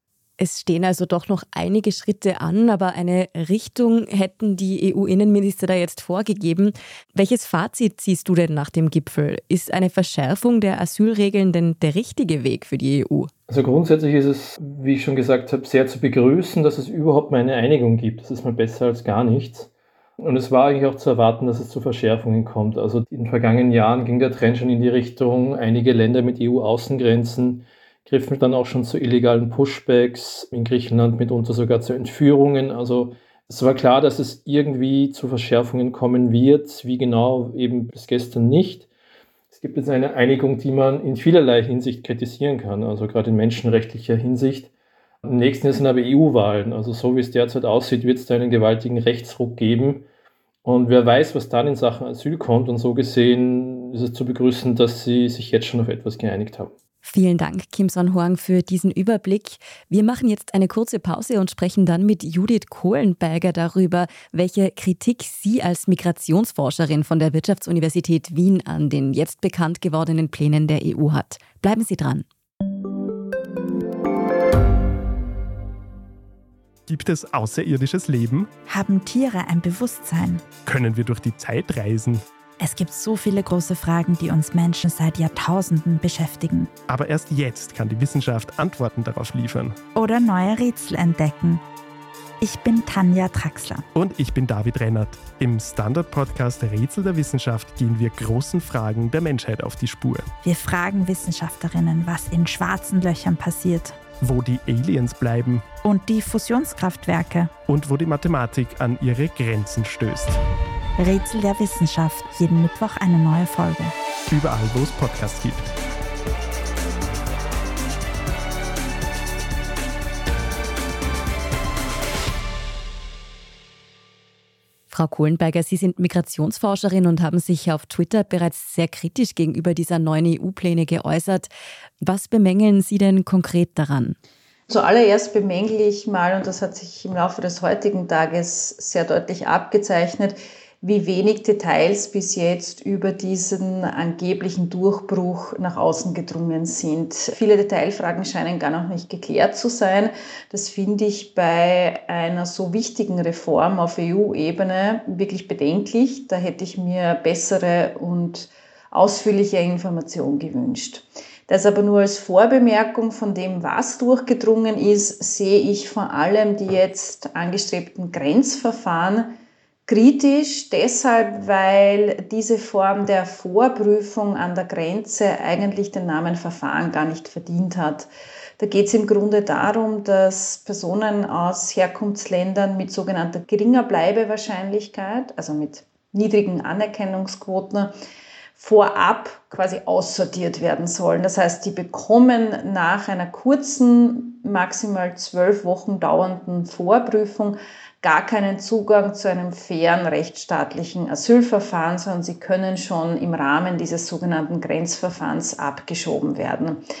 Es stehen also doch noch einige Schritte an, aber eine Richtung hätten die EU-Innenminister da jetzt vorgegeben. Welches Fazit ziehst du denn nach dem Gipfel? Ist eine Verschärfung der Asylregeln denn der richtige Weg für die EU? Also grundsätzlich ist es, wie ich schon gesagt habe, sehr zu begrüßen, dass es überhaupt mal eine Einigung gibt. Das ist mal besser als gar nichts. Und es war eigentlich auch zu erwarten, dass es zu Verschärfungen kommt. Also in den vergangenen Jahren ging der Trend schon in die Richtung, einige Länder mit EU-Außengrenzen griffen dann auch schon zu illegalen Pushbacks, in Griechenland mitunter sogar zu Entführungen. Also es war klar, dass es irgendwie zu Verschärfungen kommen wird, wie genau eben bis gestern nicht. Es gibt jetzt eine Einigung, die man in vielerlei Hinsicht kritisieren kann, also gerade in menschenrechtlicher Hinsicht. Am nächsten sind aber EU-Wahlen. Also so wie es derzeit aussieht, wird es da einen gewaltigen Rechtsruck geben. Und wer weiß, was dann in Sachen Asyl kommt. Und so gesehen ist es zu begrüßen, dass sie sich jetzt schon auf etwas geeinigt haben. Vielen Dank, Kim Son-Huang, für diesen Überblick. Wir machen jetzt eine kurze Pause und sprechen dann mit Judith Kohlenberger darüber, welche Kritik sie als Migrationsforscherin von der Wirtschaftsuniversität Wien an den jetzt bekannt gewordenen Plänen der EU hat. Bleiben Sie dran. Gibt es außerirdisches Leben? Haben Tiere ein Bewusstsein? Können wir durch die Zeit reisen? Es gibt so viele große Fragen, die uns Menschen seit Jahrtausenden beschäftigen. Aber erst jetzt kann die Wissenschaft Antworten darauf liefern. Oder neue Rätsel entdecken. Ich bin Tanja Traxler. Und ich bin David Rennert. Im Standard-Podcast Rätsel der Wissenschaft gehen wir großen Fragen der Menschheit auf die Spur. Wir fragen Wissenschaftlerinnen, was in schwarzen Löchern passiert. Wo die Aliens bleiben. Und die Fusionskraftwerke. Und wo die Mathematik an ihre Grenzen stößt. Rätsel der Wissenschaft. Jeden Mittwoch eine neue Folge. Überall, wo es Podcasts gibt. Frau Kohlenberger, Sie sind Migrationsforscherin und haben sich auf Twitter bereits sehr kritisch gegenüber dieser neuen EU-Pläne geäußert. Was bemängeln Sie denn konkret daran? Zuallererst bemängle ich mal, und das hat sich im Laufe des heutigen Tages sehr deutlich abgezeichnet, wie wenig Details bis jetzt über diesen angeblichen Durchbruch nach außen gedrungen sind. Viele Detailfragen scheinen gar noch nicht geklärt zu sein. Das finde ich bei einer so wichtigen Reform auf EU-Ebene wirklich bedenklich. Da hätte ich mir bessere und ausführliche Informationen gewünscht. Das aber nur als Vorbemerkung von dem, was durchgedrungen ist, sehe ich vor allem die jetzt angestrebten Grenzverfahren kritisch, deshalb, weil diese Form der Vorprüfung an der Grenze eigentlich den Namen Verfahren gar nicht verdient hat. Da geht es im Grunde darum, dass Personen aus Herkunftsländern mit sogenannter geringer Bleibewahrscheinlichkeit, also mit niedrigen Anerkennungsquoten, vorab quasi aussortiert werden sollen. Das heißt, die bekommen nach einer kurzen, maximal zwölf Wochen dauernden Vorprüfung gar keinen Zugang zu einem fairen rechtsstaatlichen Asylverfahren, sondern sie können schon im Rahmen dieses sogenannten Grenzverfahrens abgeschoben werden.